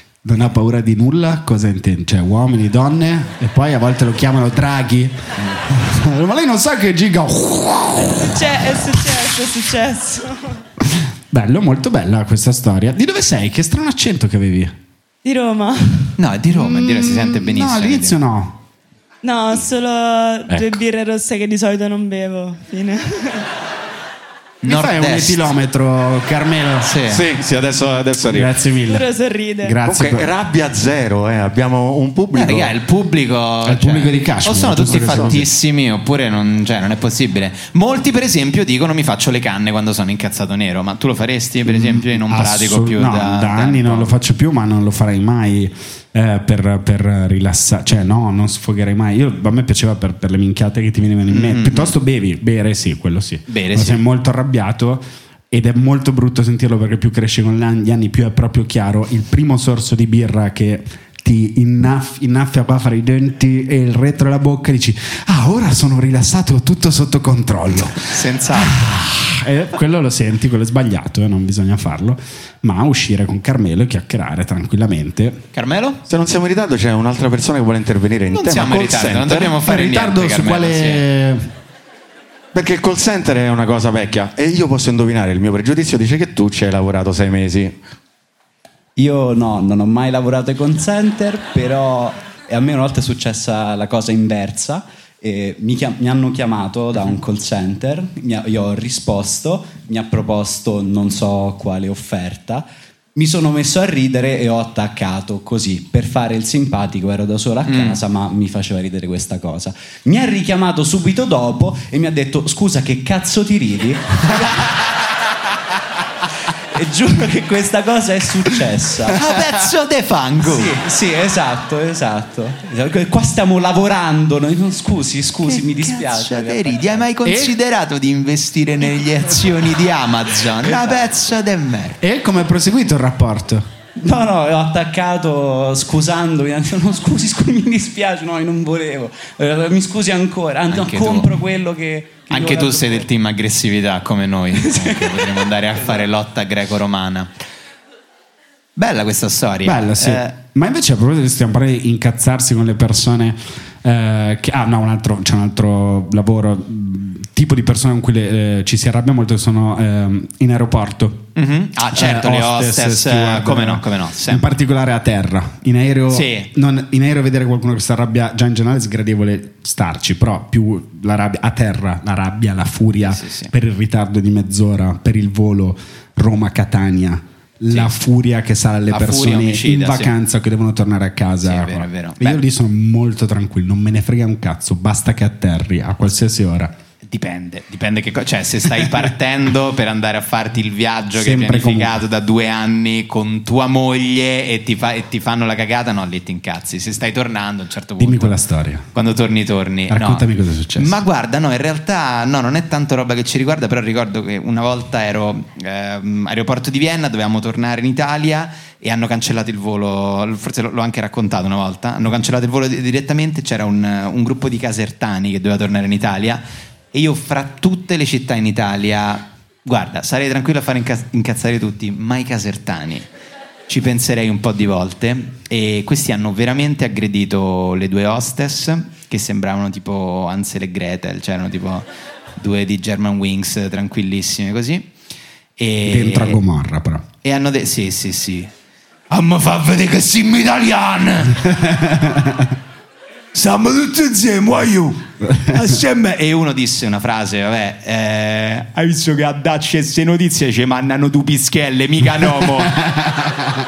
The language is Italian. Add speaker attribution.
Speaker 1: Non ha paura di nulla, cosa intende? Cioè, uomini, donne, e poi a volte lo chiamano Draghi.
Speaker 2: Mm.
Speaker 1: Ma lei non sa che giga.
Speaker 3: Cioè, è successo, è successo.
Speaker 1: Bello, molto bella questa storia. Di dove sei? Che strano accento che avevi? Mm,
Speaker 3: Di Roma?
Speaker 2: No, è di Roma, di Roma si sente benissimo.
Speaker 1: No, all'inizio no.
Speaker 3: No, solo
Speaker 2: Ecco.
Speaker 3: due birre rosse che di solito non bevo. Fine.
Speaker 1: Mi fai un
Speaker 4: Nord-est.
Speaker 1: etilometro, Carmelo?
Speaker 2: Sì,
Speaker 4: sì, adesso, adesso arriva.
Speaker 1: Grazie mille.
Speaker 3: Pure sorride.
Speaker 4: Grazie. Comunque, rabbia zero, eh, abbiamo un pubblico.
Speaker 2: Eh, raga, il pubblico,
Speaker 4: È il pubblico di Kashmir,
Speaker 2: Cioè, o sono
Speaker 4: tutto
Speaker 2: tutti
Speaker 4: questo.
Speaker 2: fattissimi oppure non, cioè, non è possibile. Molti, per esempio, dicono mi faccio le canne quando sono incazzato nero, ma tu lo faresti, per esempio, io non pratico
Speaker 1: Assolut-
Speaker 2: più
Speaker 1: Mm, no,
Speaker 2: da,
Speaker 1: anni non lo faccio più, ma non lo farei mai eh, per, per rilassare, cioè no, non sfogherei mai. Io- a me piaceva per, per le minchiate che ti venivano in mente.
Speaker 2: Mhm.
Speaker 1: Piuttosto bevi, bere sì, quello sì.
Speaker 2: Bere,
Speaker 1: Ma
Speaker 2: sì.
Speaker 1: sei molto arrabbiato. Ed è molto brutto sentirlo perché più cresci con l'an- gli anni, più è proprio chiaro. Il primo sorso di birra che ti innaff- innaffia qua fra i denti e il retro della bocca e dici: Ah, ora sono rilassato, ho tutto sotto controllo. Ah,
Speaker 2: Senz'altro.
Speaker 1: Eh, quello lo senti, quello è sbagliato, eh, non bisogna farlo. Ma uscire con Carmelo e chiacchierare tranquillamente.
Speaker 2: Carmelo?
Speaker 4: Se non siamo in ritardo, c'è un'altra persona che vuole intervenire in
Speaker 1: Non
Speaker 4: tema
Speaker 1: siamo in
Speaker 4: call
Speaker 1: ritardo,
Speaker 4: center.
Speaker 1: non dobbiamo fare In ritardo niente, su Carmelo, quale-
Speaker 4: Perché il call center è una cosa vecchia e io posso indovinare il mio pregiudizio dice che tu ci hai lavorato sei mesi.
Speaker 5: Io no, non ho mai lavorato ai call center, però e a me una volta è successa la cosa inversa. e mi, chiam- mi hanno chiamato da un call center, mi ha- io ho risposto, mi ha proposto non so quale offerta. Mi sono messo a ridere e ho attaccato così per fare il simpatico. Ero da solo a
Speaker 2: Mm.
Speaker 5: casa, ma mi faceva ridere questa cosa. Mi ha richiamato subito dopo e mi ha detto: Scusa, che cazzo ti ridi? e giuro che questa cosa è successa.
Speaker 2: Ah, pezzo de fango.
Speaker 5: Sì, sì, esatto, esatto. Qua stiamo lavorando. noi- Scusi, scusi, mi dispiace.
Speaker 2: Te ridi, hai mai considerato di investire nelle azioni di
Speaker 5: Eh,
Speaker 2: Amazon? Una pezza de merda.
Speaker 1: E come è proseguito il rapporto?
Speaker 5: No, no, ho attaccato scusandomi, anzi, no, scusi, scusi, mi dispiace, no, io non volevo, Eh, mi scusi ancora, anzi, no,
Speaker 2: Anche tu.
Speaker 5: compro quello che... che
Speaker 2: Anche
Speaker 5: io-
Speaker 2: tu sei del team aggressività come noi, Anche potremmo andare a fare lotta greco-romana. Bella questa storia.
Speaker 1: Bella, sì.
Speaker 2: Eh,
Speaker 1: Ma invece a proposito stiamo parlando di incazzarsi con le persone. eh, che, ah, no, un altro, c'è un altro lavoro. mh, Tipo di persone con cui le- eh, ci si arrabbia molto che sono ehm, in aeroporto.
Speaker 2: mhm. Ah, certo,
Speaker 1: Eh,
Speaker 2: le hostess, eh,
Speaker 1: steward,
Speaker 2: come no,
Speaker 1: eh.
Speaker 2: come no.
Speaker 1: In
Speaker 2: sempre.
Speaker 1: particolare a terra, in aereo,
Speaker 2: Sì.
Speaker 1: non- in aereo vedere qualcuno che si arrabbia già in generale è sgradevole starci, però più la rabbia a terra, la rabbia, la furia per il ritardo di mezz'ora, per il volo Roma-Catania, la furia che sale alle
Speaker 2: La furia
Speaker 1: persone
Speaker 2: omicida,
Speaker 1: in vacanza che devono tornare a casa.
Speaker 2: è vero, è vero.
Speaker 1: Io lì sono molto tranquillo, non me ne frega un cazzo, basta che atterri a qualsiasi ora.
Speaker 2: Dipende, dipende che cosa. Cioè, se stai partendo per andare a farti il viaggio che hai
Speaker 1: Sempre
Speaker 2: pianificato da due anni con tua moglie e ti, fa- e ti fanno la cagata, no, lì ti incazzi. Se stai tornando a un certo punto.
Speaker 1: Dimmi quella storia.
Speaker 2: Quando torni, torni. Eh, No.
Speaker 1: Raccontami cosa è successo.
Speaker 2: Ma guarda, no, in realtà no, non è tanto roba che ci riguarda, però ricordo che una volta ero ehm, aeroporto di Vienna, dovevamo tornare in Italia e hanno cancellato il volo, forse l'ho l'ho anche raccontato una volta, hanno cancellato il volo di- direttamente, c'era un, un gruppo di casertani che doveva tornare in Italia E io fra tutte le città in Italia, guarda, sarei tranquillo a fare inca- incazzare tutti, ma i casertani ci penserei un po' di volte. E questi hanno veramente aggredito le due hostess, che sembravano tipo Ansel e Gretel, cioè erano tipo due di German Wings tranquillissime così. E...
Speaker 1: Dentro a Gomorra, però.
Speaker 2: E hanno detto: Sì, sì, sì. Amma fa vedere che siamo italiani. siamo tutti insieme, voglio. Assieme. E uno disse una frase, vabbè, eh, hai visto che a darci queste notizie ci mandano due pischelle, mica nomo.